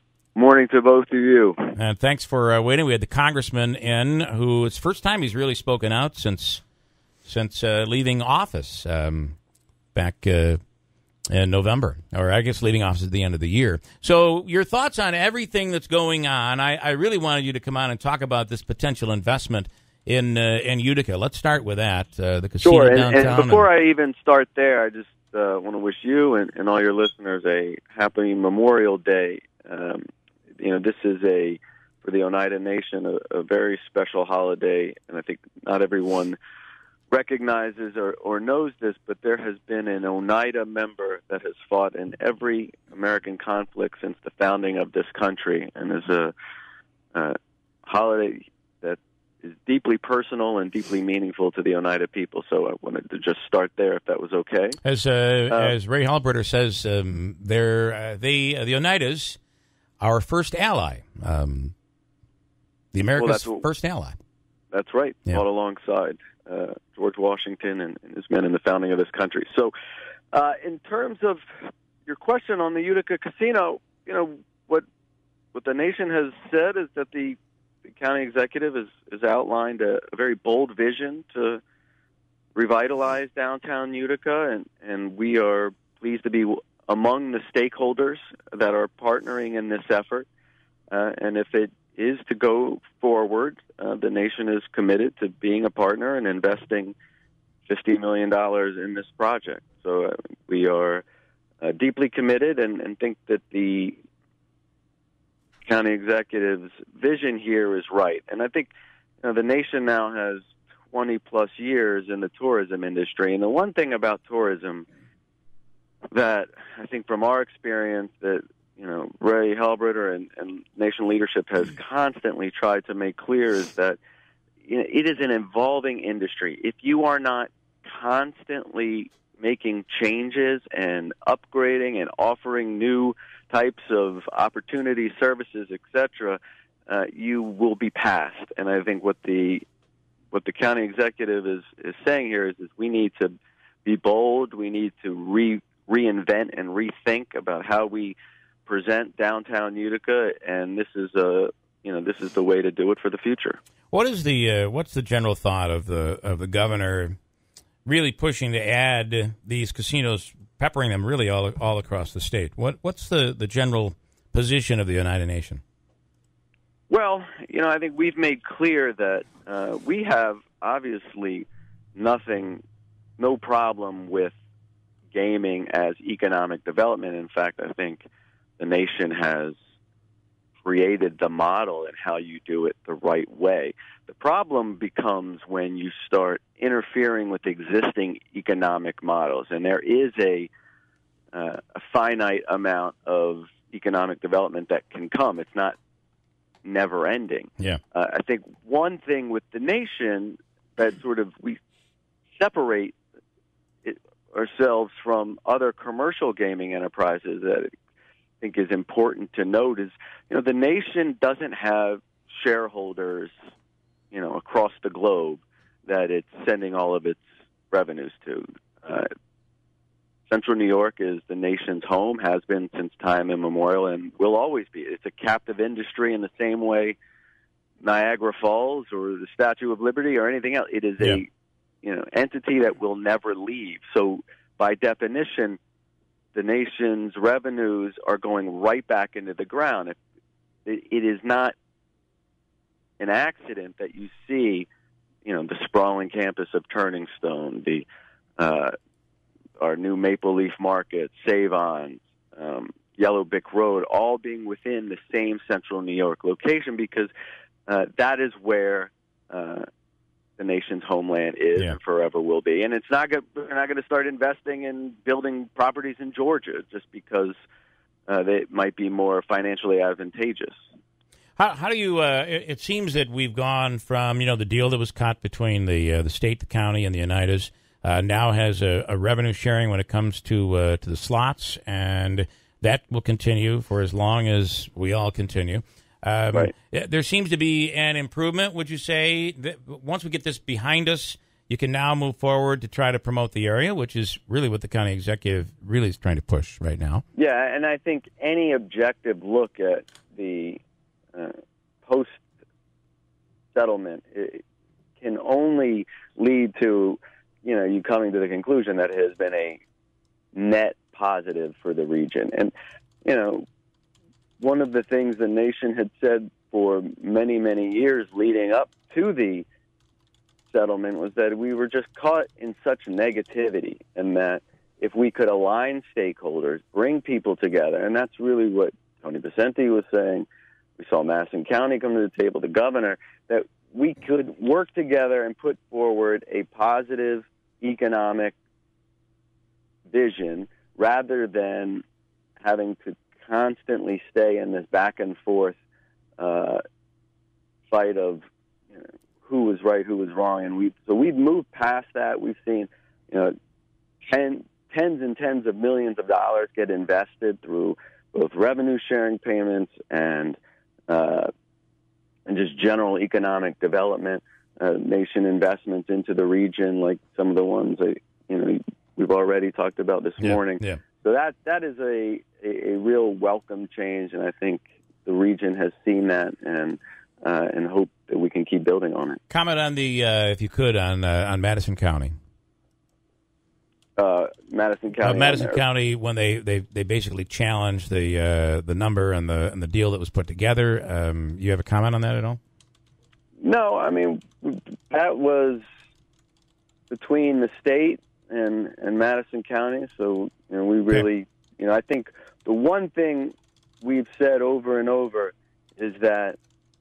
Morning to both of you. And thanks for uh, waiting. We had the congressman in who it's the first time he's really spoken out since since uh, leaving office um, back uh, in November, or I guess leaving office at the end of the year. So, your thoughts on everything that's going on? I, I really wanted you to come on and talk about this potential investment in uh, in Utica. Let's start with that. Uh, the casino sure, and, downtown. and before I even start there, I just uh, want to wish you and, and all your listeners a happy Memorial Day. Um, you know, this is a for the Oneida Nation a, a very special holiday, and I think not everyone recognizes or, or knows this, but there has been an Oneida member that has fought in every American conflict since the founding of this country, and is a, a holiday that is deeply personal and deeply meaningful to the Oneida people. So I wanted to just start there, if that was okay. As uh, uh, as Ray Halbritter says, um, they're uh, they uh, the Oneidas, our first ally, um, the America's well, first ally. That's right, Yeah. fought alongside uh, George Washington and, and his men in the founding of this country. So, uh, in terms of your question on the Utica Casino, you know what what the nation has said is that the, the county executive has, has outlined a, a very bold vision to revitalize downtown Utica, and, and we are pleased to be among the stakeholders that are partnering in this effort. Uh, and if it is to go forward, uh, the nation is committed to being a partner and investing $50 million in this project. So uh, we are uh, deeply committed and, and think that the county executive's vision here is right. And I think you know, the nation now has 20 plus years in the tourism industry. And the one thing about tourism that I think from our experience that you know Ray Halbritter and, and nation leadership has constantly tried to make clear is that you know, it is an evolving industry. If you are not constantly making changes and upgrading and offering new types of opportunities, services, etc., uh, you will be passed. And I think what the what the county executive is is saying here is, is we need to be bold. We need to re reinvent and rethink about how we present downtown Utica, and this is a you know this is the way to do it for the future. What is the uh, what's the general thought of the of the governor really pushing to add these casinos, peppering them really all all across the state? What what's the, the general position of the Oneida Nation? Well, you know, I think we've made clear that uh, we have obviously nothing, no problem with gaming as economic development. In fact, I think the nation has created the model and how you do it the right way. The problem becomes when you start interfering with existing economic models, and there is a, uh, a finite amount of economic development that can come. It's not never ending. Yeah. Uh, I think one thing with the nation that sort of we separate ourselves from other commercial gaming enterprises that think is important to note is you know the nation doesn't have shareholders you know across the globe that it's sending all of its revenues to. Uh, Central New York is the nation's home, has been since time immemorial, and will always be. It's a captive industry in the same way Niagara Falls or the Statue of Liberty or anything else. It is Yeah. a you know entity that will never leave. So by definition, the nation's revenues are going right back into the ground. It, it, is not an accident that you see, you know, the sprawling campus of Turning Stone, the uh, our new Maple Leaf Market, Save On, um, Yellow Brick Road, all being within the same Central New York location because uh, that is where uh, the nation's homeland is Yeah. and forever will be. And it's not go- we're not going to start investing in building properties in Georgia just because uh, they might be more financially advantageous. How, how do you? Uh, it, it seems that we've gone from you know the deal that was cut between the uh, the state, the county, and the Oneidas uh, now has a, a revenue sharing when it comes to uh, to the slots, and that will continue for as long as we all continue. Um, Right. There seems to be an improvement. Would you say that once we get this behind us, you can now move forward to try to promote the area, which is really what the county executive really is trying to push right now. Yeah, and I think any objective look at the uh, post settlement can only lead to you know you coming to the conclusion that it has been a net positive for the region. And you know, one of the things the nation had said for many many years leading up to the settlement was that we were just caught in such negativity and that if we could align stakeholders, bring people together, and that's really what Tony Picente was saying. We saw Madison County come to the table, the governor, that we could work together and put forward a positive economic vision rather than having to constantly stay in this back and forth uh, fight of you know, who was right, who was wrong, and we so we've moved past that. We've seen you know ten, tens and tens of millions of dollars get invested through both revenue sharing payments and uh, and just general economic development, uh, nation investments into the region, like some of the ones that you know we've already talked about this morning. Yeah. So that that is a, a a real welcome change, and I think the region has seen that and uh, and hope that we can keep building on it. Comment on the, uh, if you could, on uh, on Madison County. Uh, Madison Uh, County. Madison. County, when they, they, they basically challenged the uh, the number and the and the deal that was put together. Um, you have a comment on that at all? No, I mean that was between the state and and Madison County. So you know, we really, you know, I think the one thing we've said over and over is that